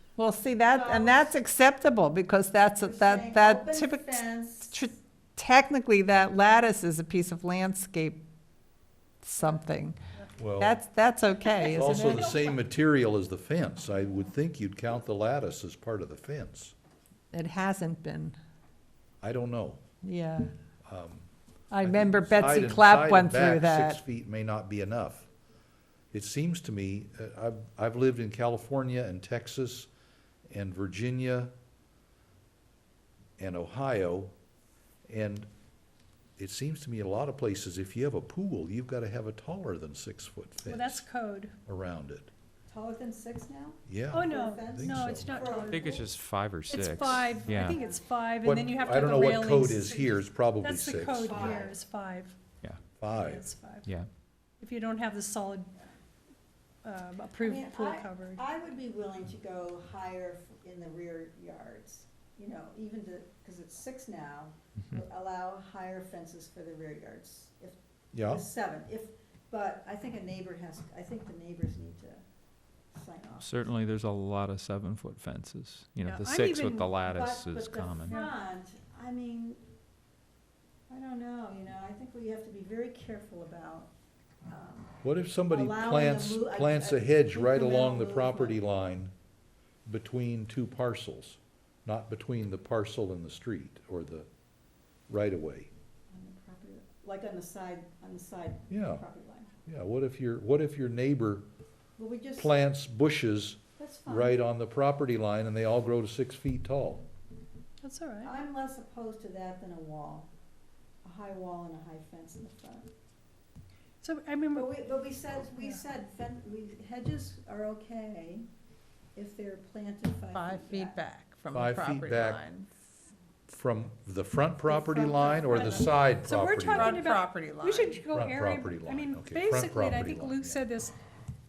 Well, see, that, and that's acceptable, because that's, We're saying that, that open typically, fence, tr- technically, that lattice is a piece of landscape something. Well, That's, that's okay, it's also isn't the it? same material as the fence. I would think you'd count the lattice as part of the fence. It hasn't been, I don't know. yeah. Um, I think remember side Betsy and- side Clapp went and through back, Six that. feet may not be enough. It seems to me, uh, I've, I've lived in California and Texas and Virginia and Ohio, and it seems to me a lot of places, if you have a pool, you've gotta have a taller than six-foot Well, that's fence code. around it. taller than six now? Oh, Yeah, no, Think no, so. it's not For a code. I think it's just five or six. It's five. I Yeah. think it's five, What- and then you have to I have don't the know railings. what code is here, it's probably That's the six. code Five. here, is five. Five, It's five. Yeah. If you don't have the solid, um, approved I mean, pool coverage. I would be willing to go higher f- in the rear yards, you know, even to, because it's six now, Hmm. Mm-hmm. Mhm. allow higher fences for the rear yards, if yeah, It's Seven, if, but I think a neighbor has, I think the neighbors need to sign off. Certainly, there's a lot of seven-foot fences. You know, Yeah, the I'm six with the even- lattice But- is common. But the front, I mean, I don't know, you know, I think we have to be very careful about, um, What if somebody Allowing a plants, mo- a- plants a a hedge right along the incremental property movement. line between two parcels? Not between the parcel and the street or the right-of-way? on the property, like on the side, on the side Yeah. property line. Yeah, what if your, what if your neighbor Well, we just, plants bushes that's fine. right on the property line and they all grow to six feet tall? That's all right. I'm less opposed to that than a wall, a high wall and a high fence in the front. So I remember, But we, but we said, we Yeah. said, fen- we, hedges are okay if they're planted Five feet back from the Five feet property back. line. From the front property front line or the property. side So we're property talking line? Front about- property line. we should go Front area, property I line, mean, okay, front basically, and I property think line, Luke yeah. said this,